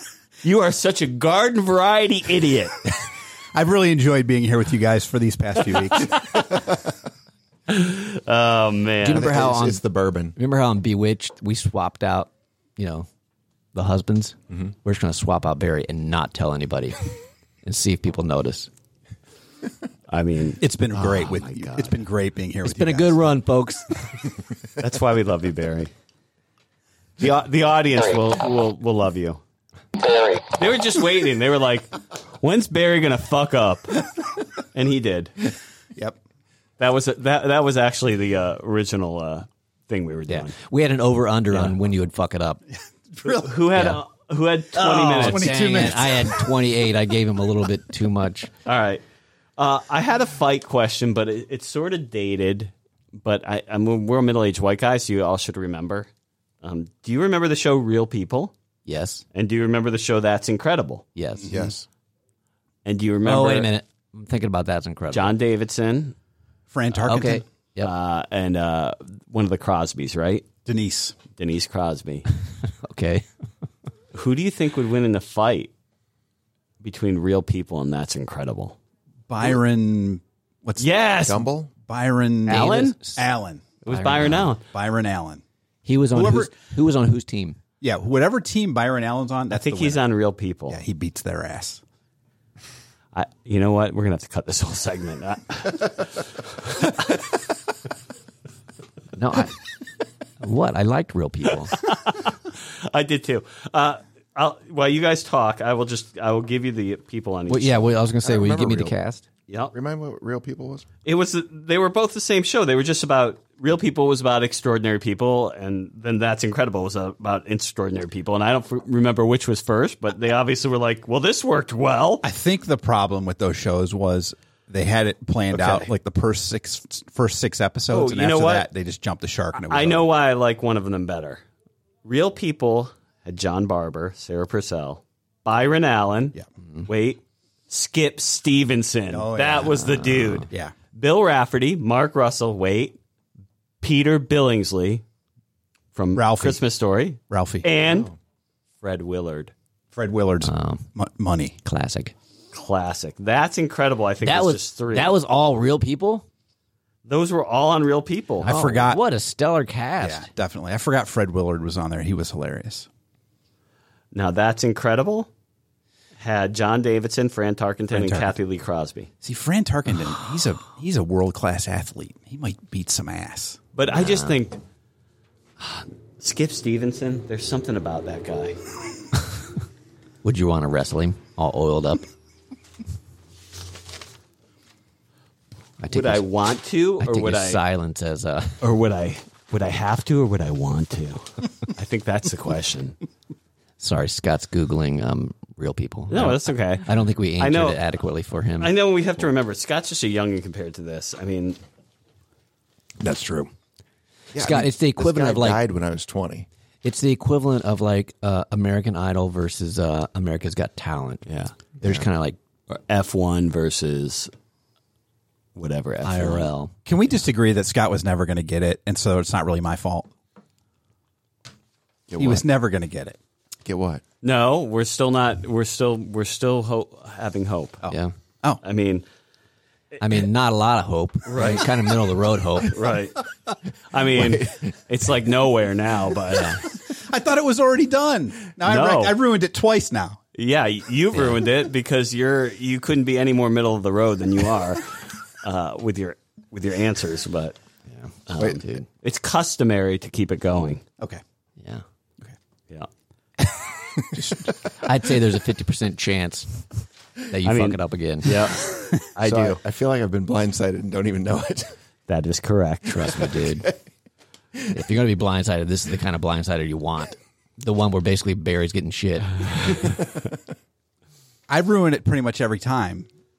You are such a garden variety idiot. I've really enjoyed being here with you guys for these past few weeks. Oh Do you man. remember how it's, on it's the bourbon. remember how on Bewitched we swapped out, you know, the husbands? Mm-hmm. We're just gonna swap out Barry and not tell anybody, and see if people notice. I mean, It's been great with you. It's been great being here It's with you. been a good run, folks. that's why we love you, Barry. The au- the audience will will will love you. Barry, They were just waiting. They were like, "When's Barry gonna fuck up?" And he did. good. Yep. That was that that was actually the uh, original uh, thing we were yeah, doing. we had an over under on when you would fuck it up. Really? Who had Yeah. Oh. uh, who had twenty minutes? 22 Dang it. minutes. I had twenty eight. I gave him a little bit too much. All right. Uh, I had a fight question, but it, it's sort of dated. But I, I'm we're middle aged white guys, so you all should remember. Um, do you remember the show Real People? Yes, And do you remember the show That's Incredible? yes, Yes. And do you remember Oh wait a minute, I'm thinking about that. It's incredible. John Davidson Fran Tarkenton. okay, yep. uh, and uh, one of the Crosbys, right? Denise. Denise Crosby. okay. Who do you think would win in the fight between Real People and That's Incredible? Byron. What's Yes, Mm-hmm. it Gumble? Byron Allen? Allen. was Byron Allen. Byron Allen. He was on Whoever- whose, who was on whose team? Yeah, whatever team Byron Allen's on, I that's think the he's winner. on Real People. Yeah, he beats their ass. I, you know what? We're gonna have to cut this whole segment. I- No, I, what I liked real people. I did too. Uh, I'll, while you guys talk, I will just I will give you the people on each. Well, yeah, well, I was gonna say, will you remember give me the real. cast? Yep. Remind me what real people was? It was they were both the same show. They were just about real people was about extraordinary people, and then that's incredible was about extraordinary people. And I don't f- remember which was first, but they obviously were like, well, this worked well. I think the problem with those shows was they had it planned out like the first six first six Oh, episodes, and you know after what? that they just jumped the shark. And it was I know over. why I like one of them better. Real people had John Barber, Sarah Purcell, Byron Allen. Yeah. Wait, Skip Stevenson. Oh, that yeah. was the dude. Yeah, Bill Rafferty, Mark Russell, wait, Peter Billingsley from Ralphie. Oh. Christmas Story, Ralphie, and Fred Willard. Fred Willard's Um, mo- money. Classic. Classic. That's incredible. I think That it's was just three. That was all real people. Oh, Those were all on real people. I forgot. What a stellar cast. Yeah, definitely. I forgot Fred Willard was on there. He was hilarious. Now that's incredible. Had John Davidson, Fran Tarkenton, and Kathy Lee Crosby. See, Fran Tarkenton, he's a he's a world class athlete. He might beat some ass. But I just think ah, Skip Stevenson, there's something about that guy. Would you want to wrestle him all oiled up? Would I want to, I or think would your I, silence as uh, a or would I, would I have to, or would I want to? I think that's the question. sorry. Scott's googling um, real people. I No, don't- that's okay. I don't think we I answered know- it adequately for him. I know we have to remember Scott's just a youngin compared to this. I mean, That's true. Yeah, Scott, it's the this equivalent guy of, like- died when I was twenty. It's the equivalent of like uh, American Idol versus uh, America's Got Talent. yeah, There's kind of like F one versus whatever F1. IRL. Can we just agree that Scott was never going to get it, and so it's not really my fault? Get He what? was never going to get it. Get what? No, we're still not. We're still. We're still ho- having hope. Yeah. Oh, I mean, Oh. I mean, not a lot of hope. Right. kind of middle of the road hope. right. I mean, it's like nowhere now, but uh, I thought it was already done. Now No. I, wrecked- I ruined it twice. Now yeah, you've ruined it because you're you couldn't be any more middle of the road than you are uh, with your with your answers. But Um, Wait. dude. it's customary to keep it going. okay. Yeah. Yeah. I'd say there's a 50% chance that you I fuck mean- it up again. Yeah. I do. I, feel like I've been blindsided and don't even know it. That is correct. Trust me, dude. If you're going to be blindsided, this is the kind of blindsider you want. The one where basically Barry's getting shit. I ruin it pretty much every time.